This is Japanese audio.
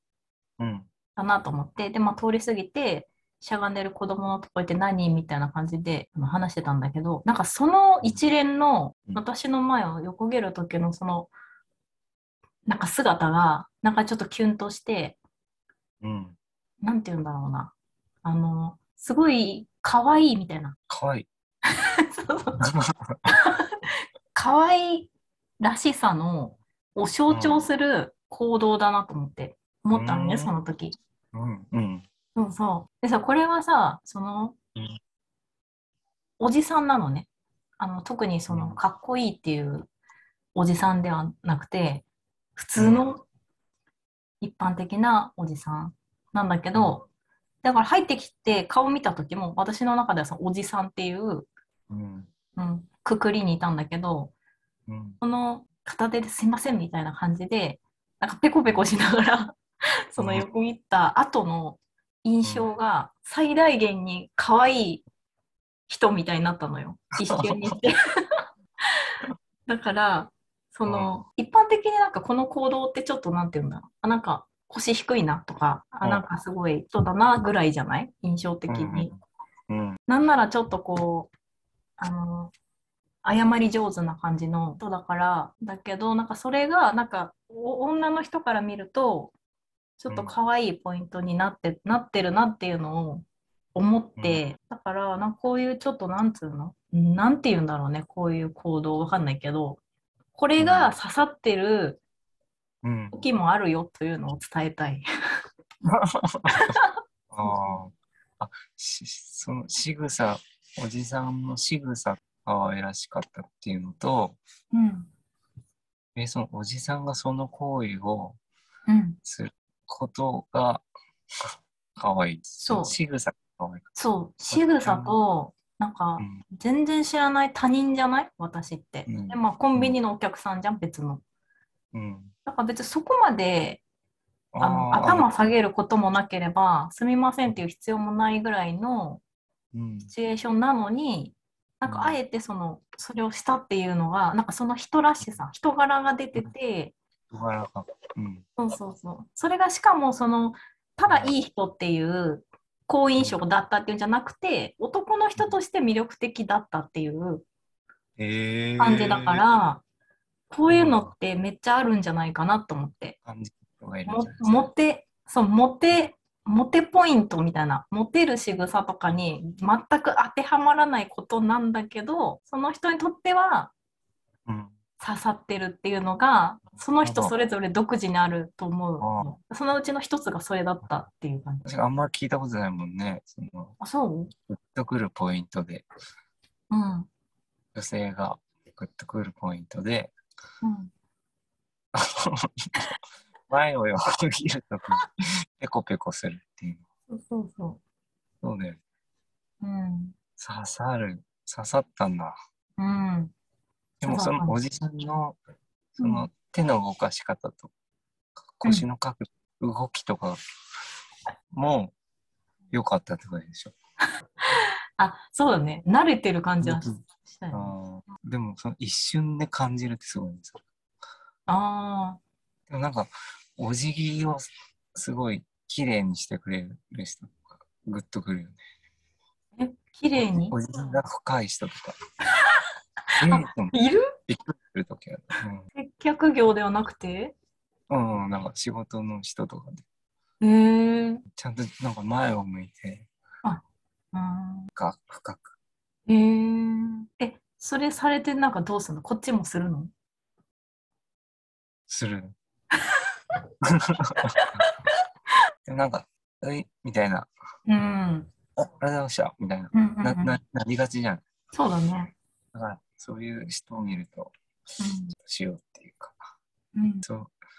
うん。だなと思ってで、まあ、通り過ぎてしゃがんでる子供のとこ行って何みたいな感じであの話してたんだけどなんかその一連のうん私の前を横切る時のそのなんか姿がなんかちょっとキュンとしてうん。なんて言うんだろうなあのすごい可愛いみたいな かわいい。 そうそう可愛いらしさのを象徴する行動だなと思って思ったのね、うんその時。うん。うん。そうそう。でさ、これはさ、そのうん、おじさんなのね。あの、特にそうの、んかっこいいっていうおじさんではなくて、普通の一般的なおじさんなんだけど、だから入ってきて顔見た時も、私の中ではそのおじさんっていう、うん。うん、くくりにいたんだけど、うん。その片手ですいませんみたいな感じで、なんかペコペコしながら、その横切った後の印象が最大限に可愛い人みたいになったのよ。一瞬に して。だから、その、一般的になんかこの行動ってちょっとなんて言うんだろう。あ、なんか腰低いなとか、あ、うんなんかすごい人だなぐらいじゃない印象的に。うん。なんならちょっとこう、あの、謝り上手な感じの人だから、だけど、なんかそれが、なんか、お女の人から見ると、ちょっと可愛いポイントになって、なってるなっていうのを思って、だから、なんかこういうちょっと、なんつうのなんて言うんだろうね、こういう行動、わかんないけど、これが刺さってるうん。時もあるよというのを伝えたい。 ああ。あ、し、その仕草、おじさんの仕草、可愛らしかったっていうのと、うん。え、そのおじさんがその行為をうん。することが、可愛い。そう仕草が可愛い。そう、仕草と、なんか、うん。全然知らない他人じゃない私って。うんでまあ、コンビニのお客さんじゃん、別の。うん。だから別にそこまであのあー頭下げることもなければ、すみませんっていう必要もないぐらいのうん。シチュエーションなのに、なんうかんあえてその、それをしたっていうのが、なんかその人らしさ、人柄が出てて、柔らかく。うん。そうそうそう。それがしかもその、ただいい人っていう好印象だったっていうんじゃなくて、男の人として魅力的だったっていうええ。感じだか。ら、こういうのってめっちゃあるんじゃないかなと思って。感じの人がいるんもじゃないですかモテ、そう、モテモテポイントみたいな、モテる仕草とかに全く当てはまらないことなんだけど、その人にとってはうん。刺さってるっていうのが、その人それぞれ独自にあると思うの。そのうちの一つがそれだったっていう感じ。確かにあんま聞いたことないもんね。その、あ、そうグッとくるポイントで、うん。女性がグッとくるポイントで、うん、前を横切るときに ペコペコするっていう。そうそうそそうだよね。う。うん。刺さる、刺さったんだ。うん。でも刺そさったのおじさんの、そうんの手の動かし方と、腰のかく動きとかも良かったってことでしょ。あ、そうだね。慣れてる感じはしたよね。あーでもその一瞬で感じるってすごいんですよ。あでもなんか、お辞儀をすごい綺麗にしてくれる人とか、グッとくるよね。あ。え、綺麗にお辞儀が深い人と か。えーって思っているびっくりするときある。接客業ではなくてうん、うん、なんか仕事の人とかへで、えー。ちゃんとなんか前を向いて、うん深く深く。へええ、それされてなんかどうするのこっちもするのする。でもなんか、ういみたいな、うん。あありがとうございました、みたいな、うんうんうなんななりがちじゃん。そうだね。だから、そういう人を見ると、しようっていうか、うんうんそう